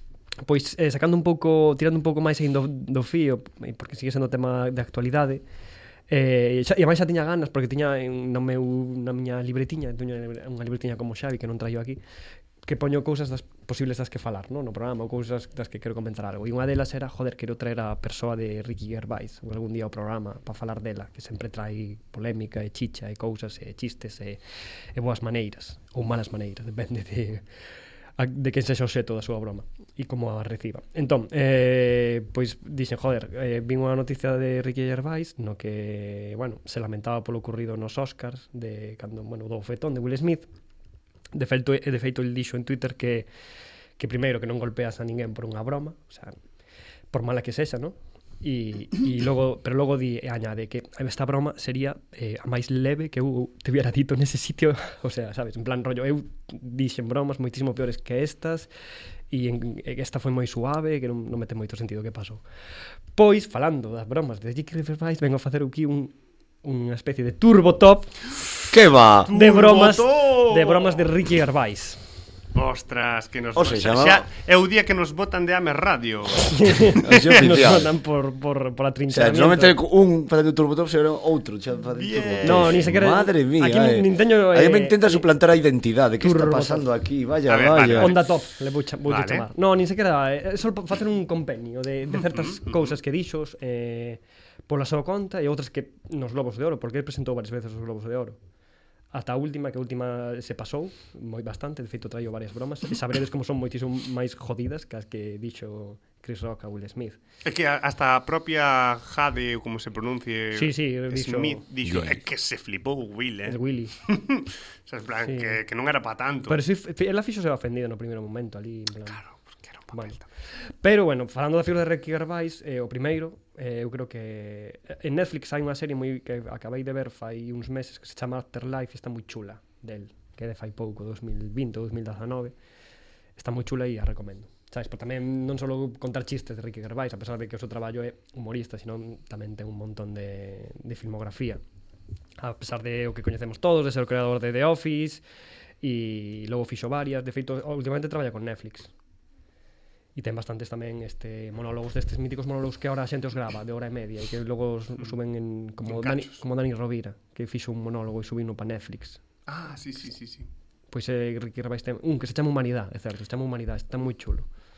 pois eh, sacando un pouco, tirando un pouco máis aínda do, do fío, eh, porque sigue sendo tema de actualidade, eh, e xa, e ademais xa tiña ganas, porque tiña en, no meu, na miña libretiña, tiña unha libretiña como Xavi que non traio aquí, que poño cousas das posibles das que falar, no, no programa, ou cousas das que quero comentar algo. E unha delas era, joder, quero traer a persoa de Ricky Gervais algún día ao programa para falar dela, que sempre trai polémica e chicha e cousas e chistes e, e boas maneiras, ou malas maneiras, depende de a, de quen sexa o xeto da súa broma e como a reciba. Entón, eh, pois dixen, joder, eh, vin unha noticia de Ricky Gervais no que, bueno, se lamentaba polo ocurrido nos Oscars de cando, bueno, do fetón de Will Smith. De feito, e de feito el dixo en Twitter que que primeiro que non golpeas a ninguén por unha broma, o sea, por mala que sexa, non? E, e logo, pero logo di, e añade que esta broma sería eh, a máis leve que eu te hubiera dito nese sitio o sea, sabes, en plan rollo eu dixen bromas moitísimo peores que estas e en, e esta foi moi suave que non, non me ten moito sentido que pasou pois, falando das bromas de J.K. Gervais vengo a facer aquí un, unha especie de turbo top Que va? de Turbo bromas top! de bromas de Ricky Gervais Ostras, que nos... O se xa, xa, chamaba- é o día que nos botan de Ames Radio. Así nos mandan oficial por, por, por O sea, atrincheramiento normalmente un facendo turbo top será outro xa facendo Bien. turbo top. No, ni sequera- Madre mía. aquí nin- eh. nin teño, Aí eh, me intenta suplantar a identidade que está turbo pasando aquí. Vaya, A ver, vale, vaya. vale. Onda top, le vou, cha, vou Vale. vale. chamar. No, nin sequera, é só pa facer un compenio de, de certas cousas que dixos eh, pola súa conta e outras que nos Globos de Oro, porque ele presentou varias veces os Globos de Oro. Ata a última, que a última se pasou moi bastante, de feito traio varias bromas, e saberedes como son moitísimo máis jodidas que as que dixo Chris Rock a Will Smith. É que a- hasta a propia Jade, ou como se pronuncie, Sí, sí, dixo- Smith, dixo, é que se flipou Will, eh? El Willy. O sea, en plan, Sí. que, que non era pa tanto. Pero si, ela fixo se ofendida no primeiro momento ali, en plan. Claro, porque era un papel Bueno. tamén. Pero bueno, falando da figura de Ricky Gervais, eh, o primeiro, eh, eu creo que eh, en Netflix hai unha serie moi que acabei de ver fai uns meses que se chama Afterlife, e está moi chula del, que é de fai pouco, 2020 ou 2019. Está moi chula e a recomendo. Sabes, pero tamén non só contar chistes de Ricky Gervais, a pesar de que o seu traballo é humorista, senón tamén ten un montón de, de filmografía a pesar de o que coñecemos todos, de ser o creador de The Office e logo fixo varias, de feito últimamente traballa con Netflix. E ten bastantes tamén este monólogos destes míticos monólogos que ahora a xente os grava de hora e media e que logo os os suben en Mm. En como Dani, cachos. como Dani Rovira, que fixo un monólogo e subiu para Netflix. Ah, sí, sí, sí, sí. Pois é Ricky Gervais ten un que se chama Humanidade, é certo, se chama Humanidade, está moi chulo.